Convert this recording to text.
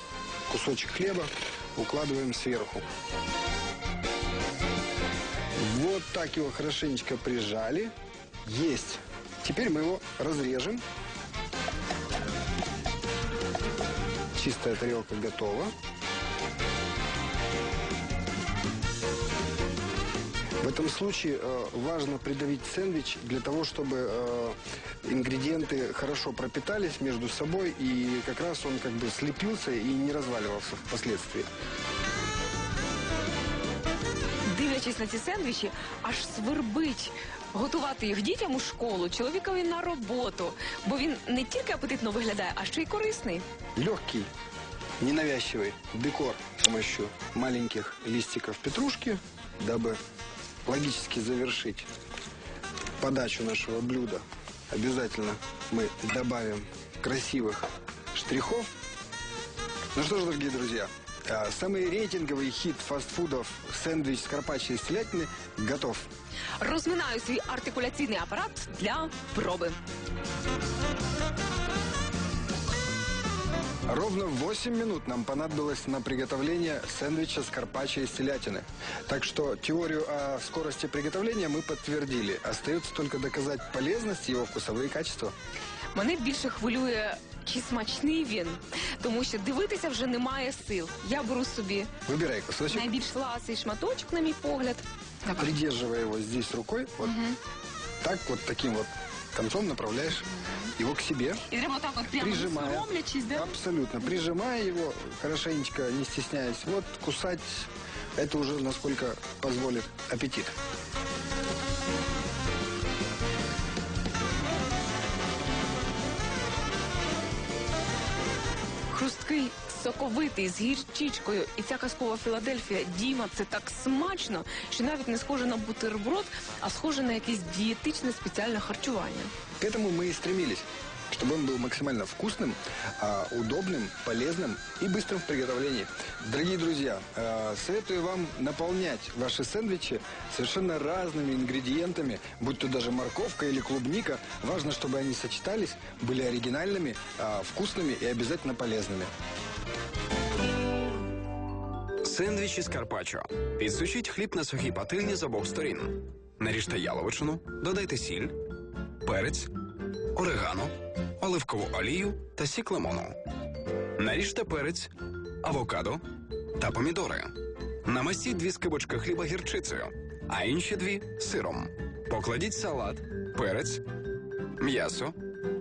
кусочек хлеба укладываем сверху. Вот так его хорошенечко прижали. Есть. Теперь мы его разрежем. Чистая тарелка готова. В этом случае э, важно придавить сэндвич для того, чтобы э, ингредиенты хорошо пропитались между собой и как раз он как бы слепился и не разваливался впоследствии. Дивлячись на ці сэндвичи, аж свербить готувати їх дітям у школу, чоловікові на роботу, бо він не тільки апетитно виглядає, а ще й корисний. Легкий, ненавязчивый декор с помощью маленьких листиков петрушки, дабы логически завершить подачу нашего блюда. Обязательно мы добавим красивых штрихов. Ну что ж, дорогие друзья, а, самый рейтинговый хит фастфудов сэндвич с карпаччей из телятины готов. Розминаю свій артикуляційний апарат для проби. Ровно 8 минут нам понадобилось на приготовление сэндвича с карпаччо из телятины. Так что теорию о скорости приготовления мы подтвердили. Остается только доказать полезность его вкусовые качества. Мене більше хвилює, чи смачний він, тому що дивитися вже немає сил. Я беру собі Выбирай кусочек, найбільш ласий шматочок, на мій погляд. Так. придерживая его здесь рукой, вот так вот таким вот концом направляешь его к себе. І треба так от прямо Прижимая. да? Абсолютно. Прижимая его, хорошенечко, не стесняясь. Вот кусать, это уже насколько позволит аппетит. соковитий з гірчичкою. І ця казкова Філадельфія Діма це так смачно, що навіть не схоже на бутерброд, а схоже на якесь дієтичне спеціальне харчування. К этому мы и стремились, чтобы он был максимально вкусным, а, удобным, полезным и быстрым в приготовлении. Дорогие друзья, а, советую вам наполнять ваши сэндвичи совершенно разными ингредиентами, будь то даже морковка или клубника. Важно, чтобы они сочетались, были оригинальными, а, вкусными и обязательно полезными. Сендвічі з карпаччо. Підсушіть хліб на сухій пательні з обох сторін. Наріжте яловичину, додайте сіль, перець, орегано, оливкову олію та сік лимону. Наріжте перець, авокадо та помідори. Намастіть дві скибочки хліба гірчицею, а інші дві сиром. Покладіть салат, перець, м'ясо,